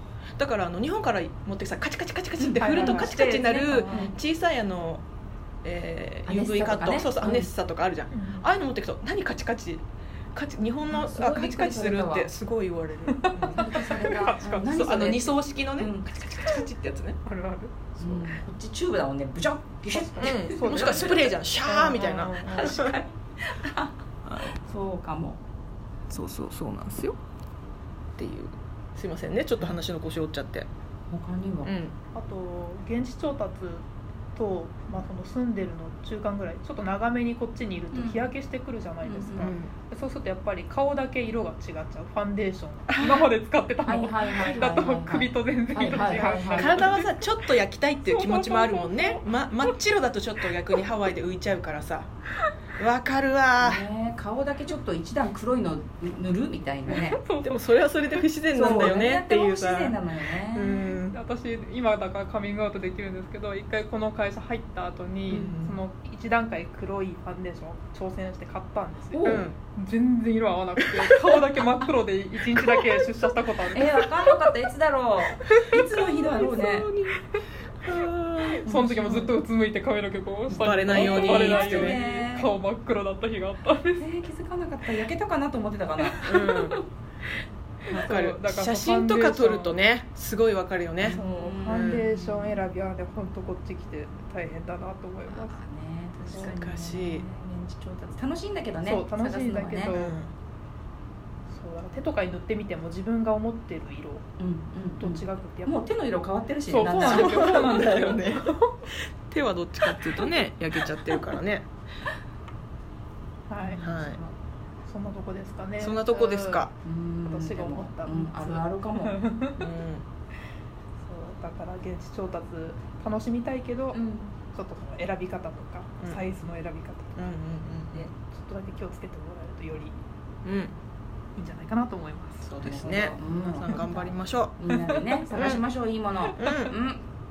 だからあの日本から持ってきたカチカチカチカチって振るとはいはいはいカチカチになしてるですね小さいあの、えー、アネッサ UV カットとかねそうそううんアネッサとかあるじゃん、うんああいうの持ってくと何カチカチカチ日本のああすごいカチカチするっびってくりすごい言われる、そ れが確かに何そうそあのれ二層式のね、うんカチカチカチカチってやつね、あるうあるんこっちチューブだもんねブジョッギシュッうんもしくはスプレーじゃんシャーみたいな、うんうんうん確かにそうかもそうそうそうなんですよっていうすいませんねちょっと話の腰折っちゃってう他には、うんあと現地調達と、まあ、その住んでるの中間ぐらいちょっと長めにこっちにいるとうん日焼けしてくるじゃないですうか、んでそうするとやっぱり顔だけ色が違っ ちゃうファンデーション今まで使ってたはいのはいはいはいだはいと首と全然色違うはいはいはい体はさちょっと焼きたいっていう気持ちもあるもんね、ま、真っ白だとちょっと逆にハワイで浮いちゃうからさわかるわねえ顔だけちょっと一段黒いの塗るみたいなね でもそれはそれで不自然なんだよねっていうそさねやっても不自然なのようね、ん私今だからカミングアウトできるんですけど一回この会社入った後に、うんその1段階黒いファンデーションを挑戦して買ったんですよおうん全然色合わなくて 顔だけ真っ黒で1日だけ出社したことあるえー、分かんなかったいつだろういつの日だろうねうんその時もずっとうつむいて髪の毛こう下にバレないようにバレないようにね顔真っ黒だった日があったえー、気づかなかった焼けたかなと思ってたかなわかるそうだから写真とか撮るとねすごいわかるよねそううんファンデーション選びはね本当こっち来て大変だなと思いあまね確かにね難しい現地調達楽しいんだけどねそう楽しいんだけど探すのはねうすそうだから手とかに塗ってみても自分が思ってる色うんとうん違くてやっぱもう手の色変わってるしねそうなんならそうそうなんんだよね手はどっちかっていうとね焼けちゃってるからねはいはそんなとこですかねいそんなとこですか うん私が思ったでもうんあるあるかもうんそうだから現地調達楽しみたいけど、うんちょっとその選び方とか、うんサイズの選び方とかうんでちょっとだけ気をつけてもらえるとよりういんうんうんいんじゃないかなと思いますそうですねうん皆さん頑張りましょみんなでね探しましょういいものう、うんうん